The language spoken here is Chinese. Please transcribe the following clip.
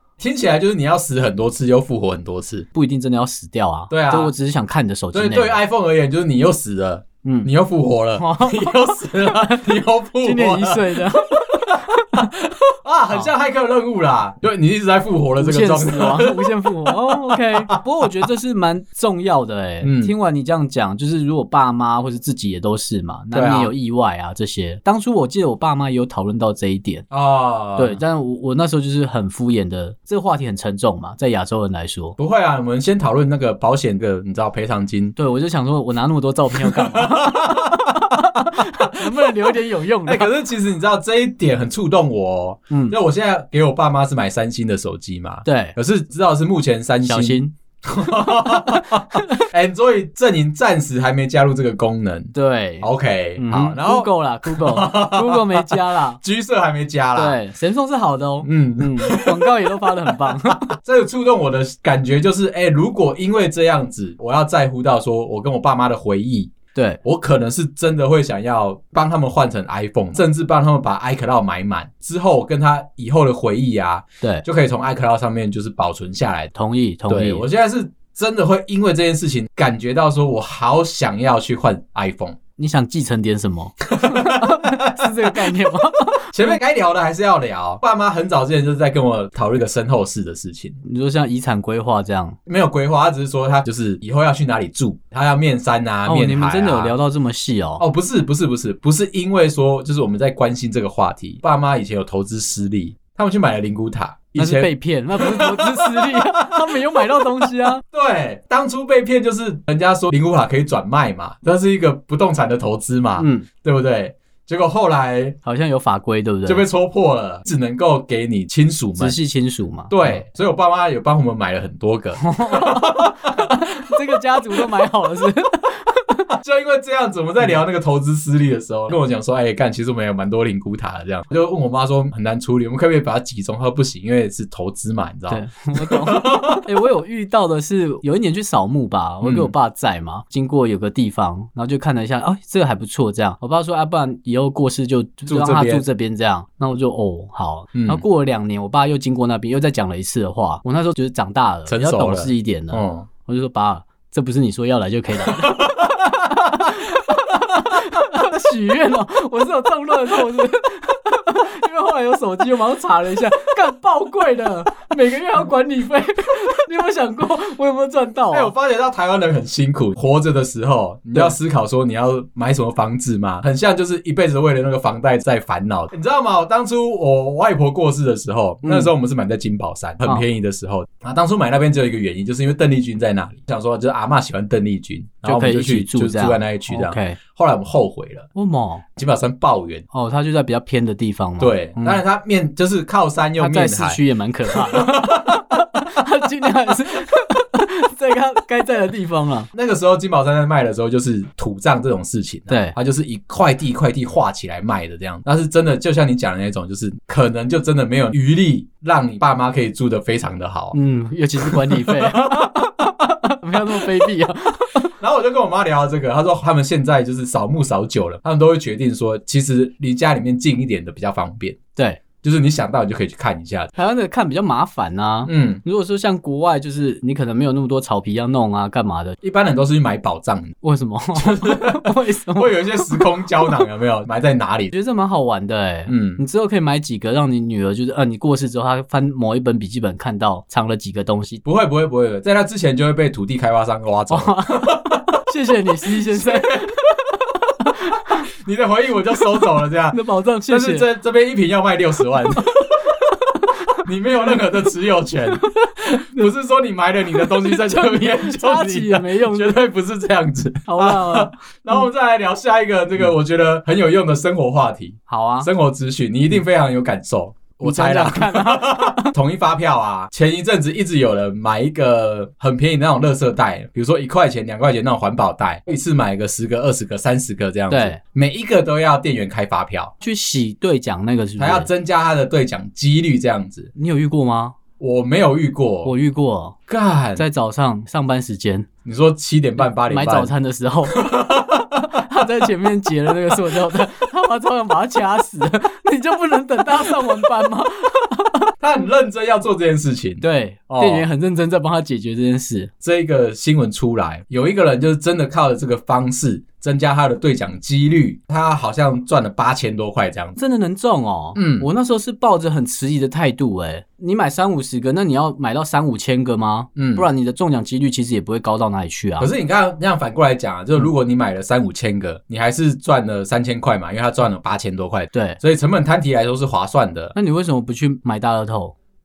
听起来就是你要死很多次，又复活很多次。不一定真的要死掉啊。对啊这我只是想看你的手机所以内对于容。 iPhone 而言，就是你又死了，嗯你，又复活 了，你又死了，你又复活了。今年一岁 的啊，很像骇客任务啦，就你一直在复活了无这限个状死态。亡、 无限复活。哦，OK。不 过我觉得这是蛮重要的哎、嗯听完你这样讲，就是如果爸妈或是自己也都是嘛，对啊难免有意外啊这些。当初我记得我爸妈也有讨论到这一点。啊，对，但我我那时候就是很敷衍的，这个话题很沉重嘛，在亚洲人来说，不会啊，我们先讨论那个保险的，你知道赔偿金对我就想说，我拿那么多照片要干嘛？ 能不能留一点有用 的哎、？可是其实你知道这一点很触动我、哦。 嗯，那我现在给我爸妈是买三星的手机嘛，对，可是知道是目前三小星心， Android 阵营暂时还没加入这个功能。对， OK，、嗯好，然后 Google 啦，Google，Google 没加啦， G 社还没加啦。，对，Samsung 是好的哦，嗯，嗯，广告也都发的很 棒， 这个触动我的感觉就是，哎、如果因为这样子，我要在乎到说我跟我爸妈的回忆，对，我可能是真的会想要帮他们换成 iPhone，甚至帮他们把 iCloud 买满之后，我跟他以后的回忆啊，对，就可以从 iCloud 上面就是保存下来。同意，同对意，我现在是真的会因为这件事情感觉到说，我好想要去换 iPhone。你想继承点什 么？是这个概念吗？前面该聊的还是要聊，爸妈很早之前就是在跟我讨论一个身后事的事情，你说像遗产规划这样，没有规划，他只是说他就是以后要去哪里住，他要面山啊，哦，面海、啊。你们真的有聊到这么细哦？哦，不是，不是，不是，不是因为说就是我们在关心这个话题。爸妈以前有投资失利，他们去买了灵骨塔，以那是前被骗，那不是投资失 利啊，他没有买到东西啊。对当初被骗，就是人家说灵骨塔可以转卖嘛，那是一个不动产的投资嘛， 嗯，对不对？结果后来好像有法规，对不对？就被戳破了，只能够给你亲属直们。系亲属嘛。对，所以我爸妈有帮我们买了很多个，嗯， 这个家族都买好了是不是？就因为这样子，我们在聊那个投资失利的时候，跟我讲说，哎、干，其实我们有蛮多灵骨塔的，这样，我就问我妈说很难处理，我们可不可以把它集中？她说不行，因为是投资嘛，你知道吗？对， 我懂。 哎、我有遇到的是有一年去扫墓吧，我嗯跟我爸在嘛，经过有个地方，然后就看了一下，哦，这个还不错，这样。我爸说，啊，不然以后过世就就住让这他边住这边这样。那我就哦好，嗯然后过了两年，我爸又经过那边，又再讲了一次的话。我那时候就是长大了，成比较熟懂了事一点了，嗯，我就说爸，这不是你说要来就可以来的。 许愿哦，我是有中乐透是不是？ 因为后来有手机，我马上查了一下，干爆贵的，每个月还要管理费。 你有没有想过我有没有赚到、哎、我啊？发觉到台湾人很辛苦，活着的时候你要思考说你要买什么房子嘛，很像就是一辈子为了那个房贷在烦恼。你知道吗？我当初我外婆过世的时候，嗯哦那时候我们是买在金宝山，很便宜的时候。啊，当初买那边只有一个原因，就是因为邓丽君在那里，想说就是阿嬷喜欢邓丽君，然后我可们以就一去起就住住这样，在那一区这样。 OK，后来我们后悔了，为什么？金宝山抱怨。哦，他就在比较偏的地方嘛。对，嗯当然它面就是靠山又他在面市海，区也蛮可怕的。 他尽量还是 在他该在的地方啊了。那个时候金宝山在卖的时候，就是土葬这种事情、啊，对它就是一块地一块地划起来卖的这样。但是真的就像你讲的那种，就是可能就真的没有余力让你爸妈可以住得非常的好。啊嗯，尤其是管 理费，不要那么卑鄙啊！然后我就跟我妈聊到这个，她说他们现在就是扫墓扫久了，他们都会决定说，其实离家里面近一点的比较方便，对，就是你想到你就可以去看一下。台湾的看比较麻烦呐、嗯，如果说像国外，就是你可能没有那么多草皮要弄啊，干嘛的？一般人都是去买宝藏，为 什么？为什么？会有一些时空胶囊，有没有埋在哪我里？觉得这蛮好玩的哎、嗯 你之后可以买几个，让你女儿就是，呃，你过世之后，她翻某一本笔记本看到藏了几个东 西。不会不会不会，在那之前就会被土地开发商挖走。哦谢谢你，司机先生，你的回忆我就收走了，这样你。的保障，谢但是谢。这这边一瓶要卖六十 万，你没有任何的持有 权，不是说你埋了你的东西在这边就插你旗也的，没用，绝对不是这样子。啊好啦好啦，然后我们再来聊下一个这个我觉得很有用的生活话题、好啊，嗯生活资讯，你一定非常有感受。 我猜了啦，看啊，统一发票啊，前一阵子一直有人买一个很便宜的那种垃圾袋，比如说一块钱、两块钱那种环保袋，一次买个十个、二十个、三十个这样子对，每一个都要店员开发票。去洗兑奖那个是不还要是？增加他的兑奖几率这样子。你有遇过吗？我没有遇过，我遇过，干，在早上上班时间你说七点半八点买半早，餐的时候， 他在前面截了那个塑料袋，他妈超想把他掐死了， 你就不能等到他上完班吗？他很认真要做这件事情。 对，哦店员很认真在帮他解决这件事，这个新闻出来，有一个人就是真的靠着这个方式增加他的兑奖几率，他好像赚了八千多块这样子。真的能中哦。嗯我那时候是抱着很迟疑的态度、欸，你买三五十个，那你要买到三五千个吗？嗯不然你的中奖几率其实也不会高到哪里去啊可。是你看那样反过来讲啊，就是如果你买了三五千个，你还是赚了三千块嘛，因为他赚了八千多块，对，所以成本摊提来说是划算的。那你为什么不去 买大乐透？